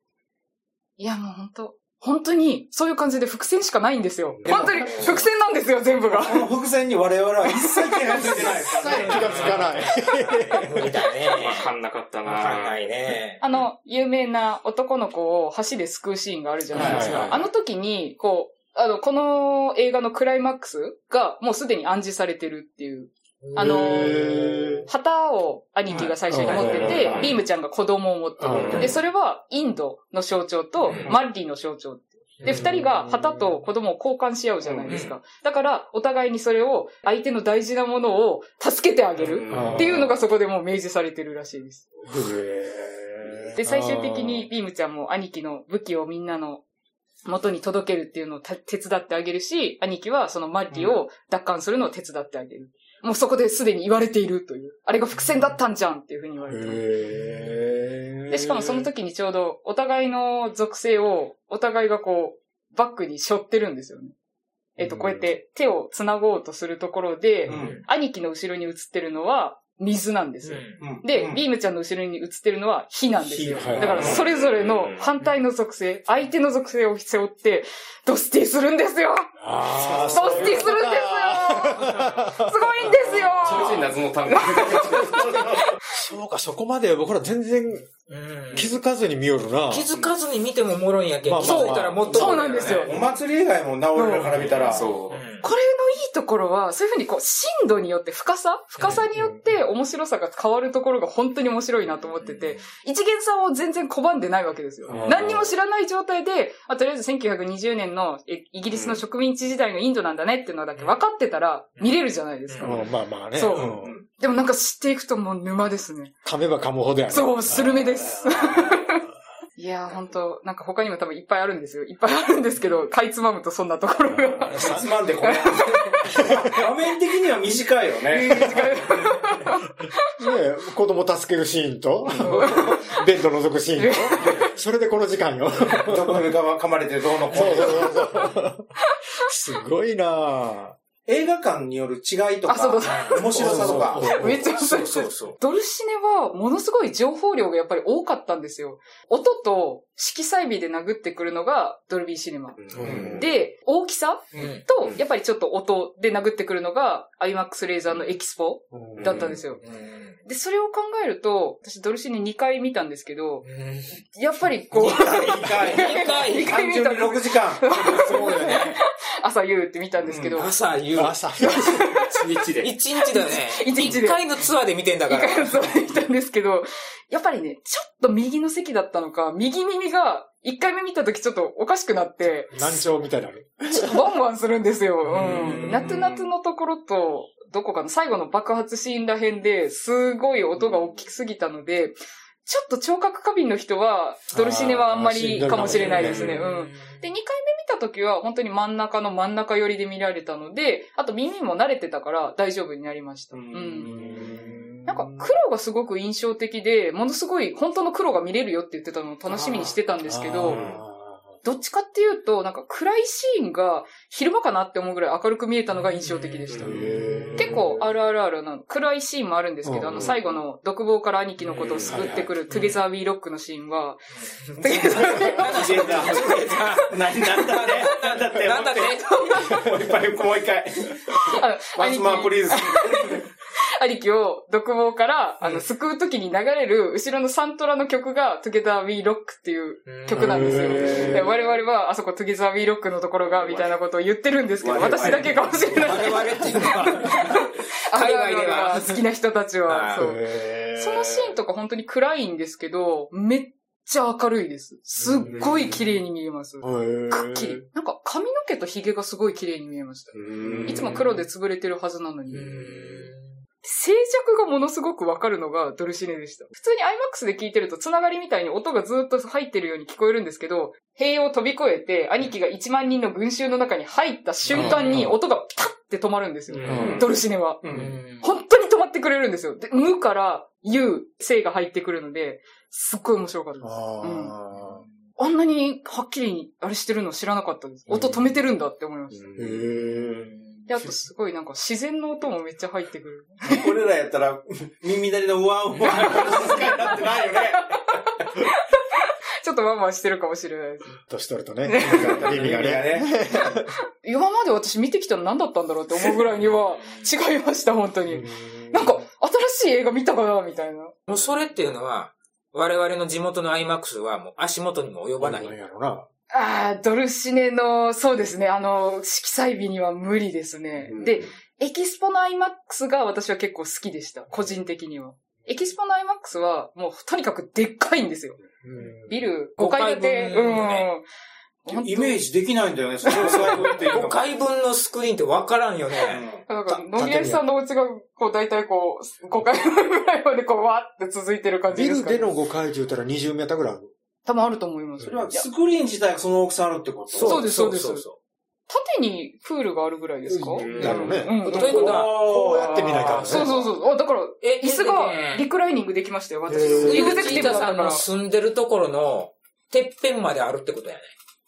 いやもう本当本当に、そういう感じで伏線しかないんですよ。本当に伏線なんですよ、全部が。この伏線に我々は一切手がついてないがつかない。無理だね。わかんなかったなわかんないね。あの、有名な男の子を橋で救うシーンがあるじゃないですか。はいはいはいあの時に、こう、あの、この映画のクライマックスがもうすでに暗示されてるっていう。あのへ旗を兄貴が最初に持っててうん、ビームちゃんが子供を持ってうんる。で、それはインドの象徴とうんマッリーの象徴。で、二人が旗と子供を交換し合うじゃないですか。だから、お互いにそれを相手の大事なものを助けてあげるうんっていうのがそこでもう明示されてるらしいです。ーで、最終的にビームちゃんも兄貴の武器をみんなの元に届けるっていうのをた手伝ってあげるし、兄貴はそのマッリを奪還するのを手伝ってあげる。もうそこですでに言われているという。あれが伏線だったんじゃんっていうふうに言われてます。で、しかもその時にちょうどお互いの属性をお互いがこう、バックに背負ってるんですよね。えっ、と、こうやって手を繋ごうとするところで、うん兄貴の後ろに映ってるのは水なんですよ。うんで、うんビームちゃんの後ろに映ってるのは火なんですよ。だから、それぞれの反対の属性、相手の属性を背負って、ドスティするんですよドスティするんですよすごいんですよ。そうか、そこまで僕ら全然うん気づかずに見よるな。気づかずに見てもおもろいんやけん。まあまあまあ気づいたらもっとそうなんですよお祭り以外もな、俺らから見たら。そう。うんこれのいいところは、そういうふうにこう、深度によって、深さ？深さによって面白さが変わるところが本当に面白いなと思ってて、一元さんを全然拒んでないわけですよう。ん何にも知らない状態で、あとりあえず1920年のえイギリスの植民地時代のインドなんだねっていうのだけ分かってたら見れるじゃないですか。うん、まあまあね。そうんでもなんか知っていくともう沼ですね。噛めば噛むほどやね。そう、スルメです。いやー、ほんと、なんか他にも多分いっぱいあるんですよ。いっぱいあるんですけど、かいつまむとそんなところが。つまんでこれ。画面的には短いよね。ね子供助けるシーンと、ベッド覗くシーンと、それでこの時間よ。どこで噛まれてどうのこうの。そうそうそう。すごいなぁ。映画館による違いとあそうかだ、面白さとか。めっちゃそうそうそう。ドルシネはものすごい情報量がやっぱり多かったんですよ。音と色彩美で殴ってくるのがドルビーシネマ。うんで、大きさうんと、やっぱりちょっと音で殴ってくるのが IMAX レーザーのエキスポだったんですよ。うんで、それを考えると、私ドルシネ2回見たんですけど、うんやっぱりこう、一回。二回二回見た単純に6時間。そうよね。朝夕って見たんですけど、朝夕。朝。一日で。一日だね。一日で一回のツアーで見てんだから。一 回そう見たんですけど、やっぱりね、ちょっと右の席だったのか、右耳が、一回目見た時ちょっとおかしくなって、難聴みたいになる。ちょっとワンワンするんですよ。ううんん。夏夏のところと、どこかの最後の爆発シーンら辺ですごい音が大きすぎたので、ちょっと聴覚過敏の人は、ドルシネはあんまりかもしれないですね。うん。で、2回目見た時は本当に真ん中の真ん中寄りで見られたので、あと耳も慣れてたから大丈夫になりました。ううんん。なんか黒がすごく印象的で、ものすごい本当の黒が見れるよって言ってたのを楽しみにしてたんですけど、どっちかっていうと、なんか暗いシーンが昼間かなって思うぐらい明るく見えたのが印象的でした。結構 RRR な暗いシーンもあるんですけど、うんあの最後の独房から兄貴のことを救ってくるトゥゲザー・ウィー・ロックのシーンは、トゥゲザー・ウィー・ロック。なんだってなんだってなんだってもう一回、もう一回。あのワンスマープリーズ。兄貴を独房から、あの、うん救う時に流れる後ろのサントラの曲が Together We Rock っていう曲なんですよ。我々は、あそこ Together We Rock のところが、みたいなことを言ってるんですけど、私だけかもしれない。我々っていうのは、あ海外ではあ好きな人たちは。そうそのシーンとか本当に暗いんですけど、めっちゃ明るいです。すっごい綺麗に見えます。くっきり。なんか髪の毛と髭がすごい綺麗に見えました。いつも黒で潰れてるはずなのに。静寂がものすごくわかるのがドルシネでした。普通に IMAX で聞いてるとつながりみたいに音がずっと入ってるように聞こえるんですけど、塀を飛び越えて兄貴が1万人の群衆の中に入った瞬間に音がパッて止まるんですよ。うんドルシネは。うん本当に止まってくれるんですよ。で、無から有、生が入ってくるので、すっごい面白かったです。ああんなにはっきりあれしてるの知らなかったです。音止めてるんだって思いました。ーへーで、あとすごいなんか自然の音もめっちゃ入ってくる。俺らやったら、耳鳴りのワンワン、静かになってないよね。ちょっとワンワンしてるかもしれないです。年取るとね、耳がね。ね。今まで私見てきたの何だったんだろうって思うぐらいには違いました、本当に。なんか、新しい映画見たかなみたいな。もうそれっていうのは、我々の地元の IMAX はもう足元にも及ばない。なんやろな。ああ、ドルシネの、そうですね、あの、色彩美には無理ですね。で、エキスポの IMAX が私は結構好きでした。個人的には。エキスポの IMAX はもうとにかくでっかいんですよ。ビル5階建て。5階分のねうん。イメージできないんだよね、その最後っていう5の。回分のスクリーンってわからんよね。なんか、野宮さんのお家が、こう、大体こう、5階ぐらいまでこう、わーって続いてる感じビですか、ね、ルでの5階って言ったら20メーターぐらいある。多分あると思います。それはスクリーン自体がその大きさあるってこと？そうですそうですそうそ縦にプールがあるぐらいですか、うんだろうね。うんということはこうやって見ないからね。そうそうそう。あ、だから、え椅子がリクライニングできましたよ、私。エグゼクティブだったからさんの。住んでるところの、てっぺんまであるってことやね。